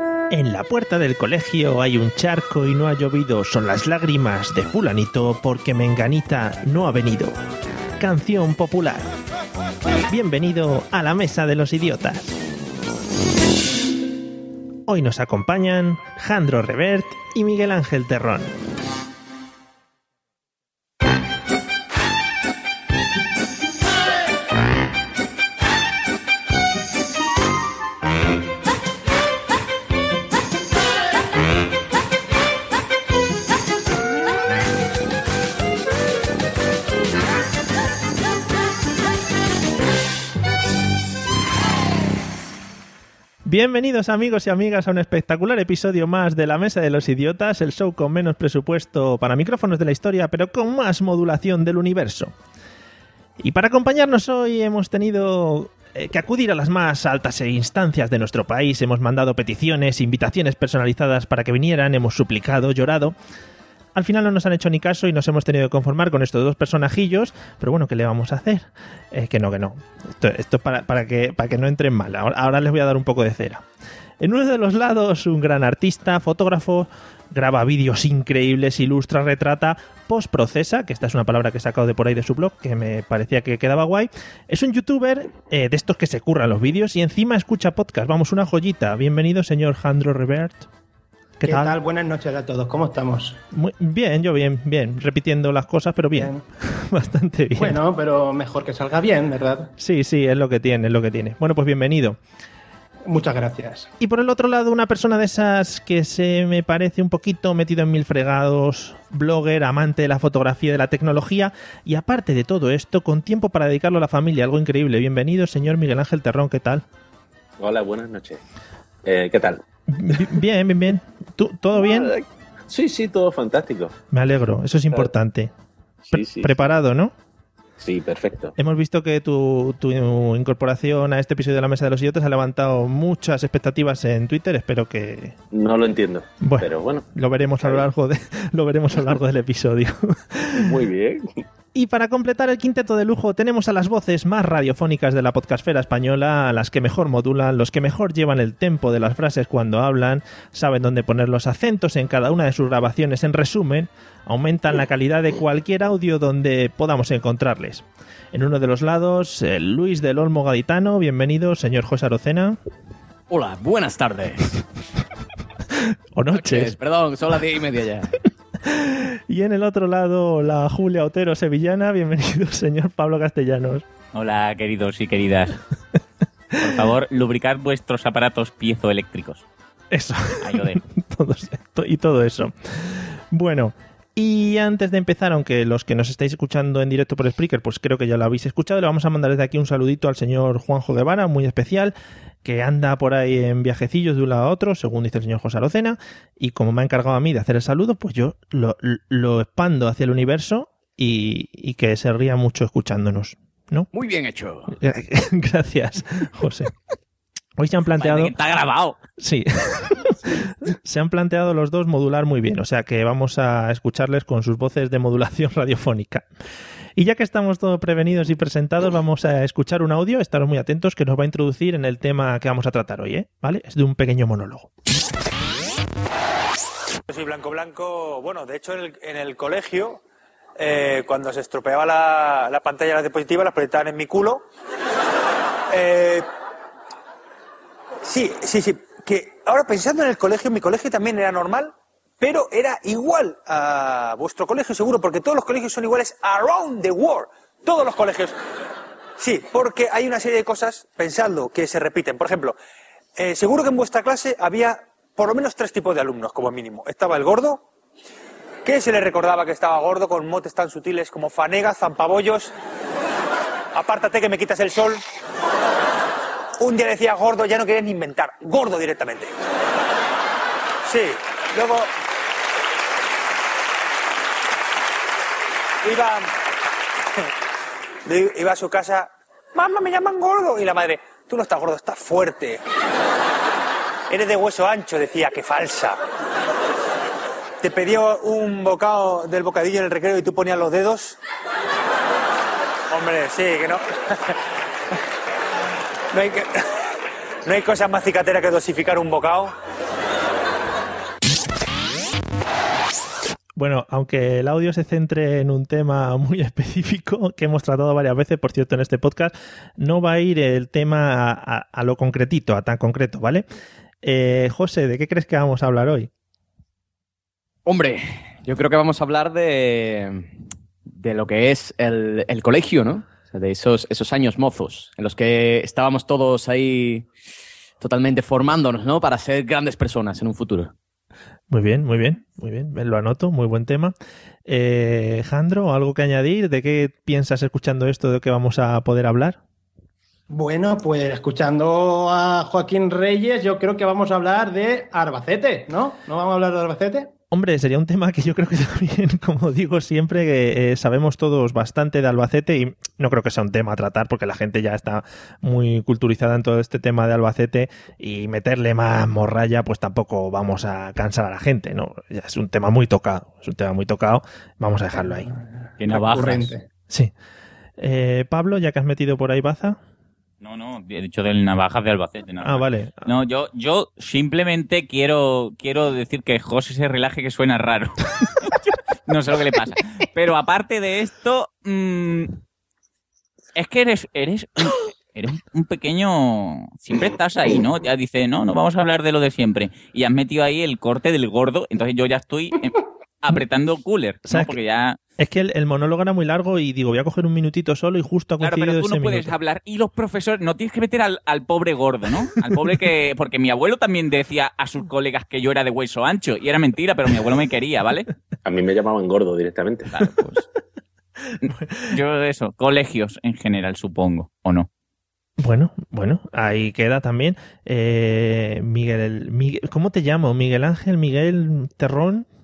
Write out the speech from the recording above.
En la puerta del colegio hay un charco y no ha llovido, son las lágrimas de fulanito porque Menganita no ha venido. Canción popular. Bienvenido a la Mesa de los Idiotas. Hoy nos acompañan Jandro Revert y Miguel Ángel Terrón. Bienvenidos amigos y amigas a un espectacular episodio más de La Mesa de los Idiotas, el show con menos presupuesto para micrófonos de la historia, pero con más modulación del universo. Y para acompañarnos hoy hemos tenido eh, que acudir a las más altas instancias de nuestro país, hemos mandado peticiones, invitaciones personalizadas para que vinieran, hemos suplicado, llorado al final no nos han hecho ni caso y nos hemos tenido que conformar con estos dos personajillos, pero bueno, ¿qué le vamos a hacer? Eh, que no, que no. Esto, es para, para, que, para que no entren mal. Ahora, les voy a dar un poco de cera. En uno de los lados, un gran artista, fotógrafo, graba vídeos increíbles, ilustra, retrata, postprocesa, que esta es una palabra que he sacado de por ahí de su blog, que me parecía que quedaba guay. Es un youtuber eh, de estos que se curran los vídeos y encima escucha podcast. Vamos, una joyita. Bienvenido, señor Jandro Revert. ¿Qué, tal? Buenas noches a todos. ¿Cómo estamos? Muy bien, yo bien, bien. Repitiendo las cosas, pero bien. Bastante bien. Bueno, pero mejor que salga bien, ¿verdad? Sí, sí, es lo que tiene, es lo que tiene. Bueno, pues bienvenido. Muchas gracias. Y por el otro lado, una persona de esas que se me parece un poquito metido en mil fregados, blogger, amante de la fotografía y de la tecnología, y aparte de todo esto, con tiempo para dedicarlo a la familia, algo increíble. Bienvenido, señor Miguel Ángel Terrón, ¿qué tal? Hola, buenas noches. Eh, ¿Qué tal? Bien, bien, bien. ¿Todo bien? Sí, sí, todo fantástico. Me alegro, eso es importante. preparado, ¿no? Sí, perfecto. Hemos visto que tu, incorporación a este episodio de la Mesa de los Idiotas ha levantado muchas expectativas en Twitter. Espero que. No lo entiendo. pero bueno. Lo veremos a lo largo de, lo veremos a lo largo del episodio. Muy bien. Y para completar el quinteto de lujo tenemos a las voces más radiofónicas de la podcastfera española, a las que mejor modulan, los que mejor llevan el tempo de las frases cuando hablan, saben dónde poner los acentos en cada una de sus grabaciones, en resumen, aumentan la calidad de cualquier audio donde podamos encontrarles. En uno de los lados, Luis del Olmo Gaditano, bienvenido, señor José Arocena. Hola, buenas tardes. o noches. Perdón, son las diez y media ya. Y en el otro lado, la Julia Otero sevillana. Bienvenido, señor Pablo Castellanos. Hola, queridos y queridas. Por favor, lubricad vuestros aparatos piezoeléctricos. Eso. y todo eso. Bueno, y antes de empezar, aunque los que nos estáis escuchando en directo por Spreaker, pues creo que ya lo habéis escuchado, le vamos a mandar desde aquí un saludito al señor Juanjo Guevara, muy especial, que anda por ahí en viajecillos de un lado a otro, según dice el señor José Arocena, y como me ha encargado a mí de hacer el saludo, pues yo lo, lo expando hacia el universo y, y que se ría mucho escuchándonos. ¿No? Muy bien hecho. Gracias, José. Hoy se han planteado. Está grabado. Sí. se han planteado los dos modular muy bien, o sea que vamos a escucharles con sus voces de modulación radiofónica. Y ya que estamos todos prevenidos y presentados, vamos a escuchar un audio, estaros muy atentos, que nos va a introducir en el tema que vamos a tratar hoy, ¿eh? ¿Vale? Es de un pequeño monólogo. soy Blanco Blanco, bueno, de hecho en el, colegio, eh, cuando se estropeaba la, la pantalla de la diapositiva, las proyectaban en mi culo. Eh, Sí, sí, sí. Que ahora pensando en el colegio, mi colegio también era normal, pero era igual a vuestro colegio seguro, porque todos los colegios son iguales around the world. Todos los colegios. Sí, porque hay una serie de cosas, pensando, que se repiten. Por ejemplo, eh, seguro que en vuestra clase había por lo menos tres tipos de alumnos, como mínimo. Estaba el gordo, que se le recordaba que estaba gordo, con motes tan sutiles como fanega, zampabollos, apártate que me quitas el sol. Un día decía gordo, ya no querías ni inventar. Gordo directamente. Sí. Luego. Iba. Iba a su casa. Mamá, me llaman gordo. Y la madre, tú no estás gordo, estás fuerte. Eres de hueso ancho, decía, que falsa. Te pedía un bocado del bocadillo en el recreo y tú ponías los dedos. Hombre, sí, que no. No hay, que... no hay cosa más cicatera que dosificar un bocado. Bueno, aunque el audio se centre en un tema muy específico que hemos tratado varias veces, por cierto, en este podcast, no va a ir el tema a, lo concretito, a tan concreto, ¿vale? Eh, José, ¿de qué crees que vamos a hablar hoy? Hombre, yo creo que vamos a hablar de, de lo que es el, el colegio, ¿no? De esos, esos años mozos en los que estábamos todos ahí totalmente formándonos, ¿no? Para ser grandes personas en un futuro. Muy bien, muy bien, muy bien. Lo anoto, muy buen tema. Eh, Jandro, ¿algo que añadir? ¿De qué piensas escuchando esto de que vamos a poder hablar? Bueno, pues escuchando a Joaquín Reyes, yo creo que vamos a hablar de Arbacete, ¿no? ¿No vamos a hablar de Arbacete? Hombre, sería un tema que yo creo que también, como digo siempre, que eh, sabemos todos bastante de Albacete y no creo que sea un tema a tratar porque la gente ya está muy culturizada en todo este tema de Albacete y meterle más morralla pues tampoco vamos a cansar a la gente, ¿no? Ya es un tema muy tocado, es un tema muy tocado, vamos a dejarlo ahí. Que no Sí. Eh, Pablo, ya que has metido por ahí baza. No, no, he dicho del navajas de Albacete. Ah, vale. No, yo, yo simplemente quiero, quiero decir que José se relaje que suena raro. no sé lo que le pasa. Pero aparte de esto, mm, es que eres, eres, un, eres un pequeño... Siempre estás ahí, ¿no? Ya dice, no, no vamos a hablar de lo de siempre. Y has metido ahí el corte del gordo, entonces yo ya estoy apretando cooler, ¿no? Porque ya... Es que el, monólogo era muy largo y digo, voy a coger un minutito solo y justo a Claro, pero tú no puedes hablar. Y los profesores, no tienes que meter al, pobre gordo, ¿no? Al pobre que. Porque mi abuelo también decía a sus colegas que yo era de hueso ancho. Y era mentira, pero mi abuelo me quería, ¿vale? A mí me llamaban gordo directamente. Claro, pues. yo eso, colegios en general, supongo, ¿o no? Bueno, bueno, ahí queda también. Eh, Miguel, Miguel, ¿cómo te llamo? Miguel Ángel, Miguel Terrón.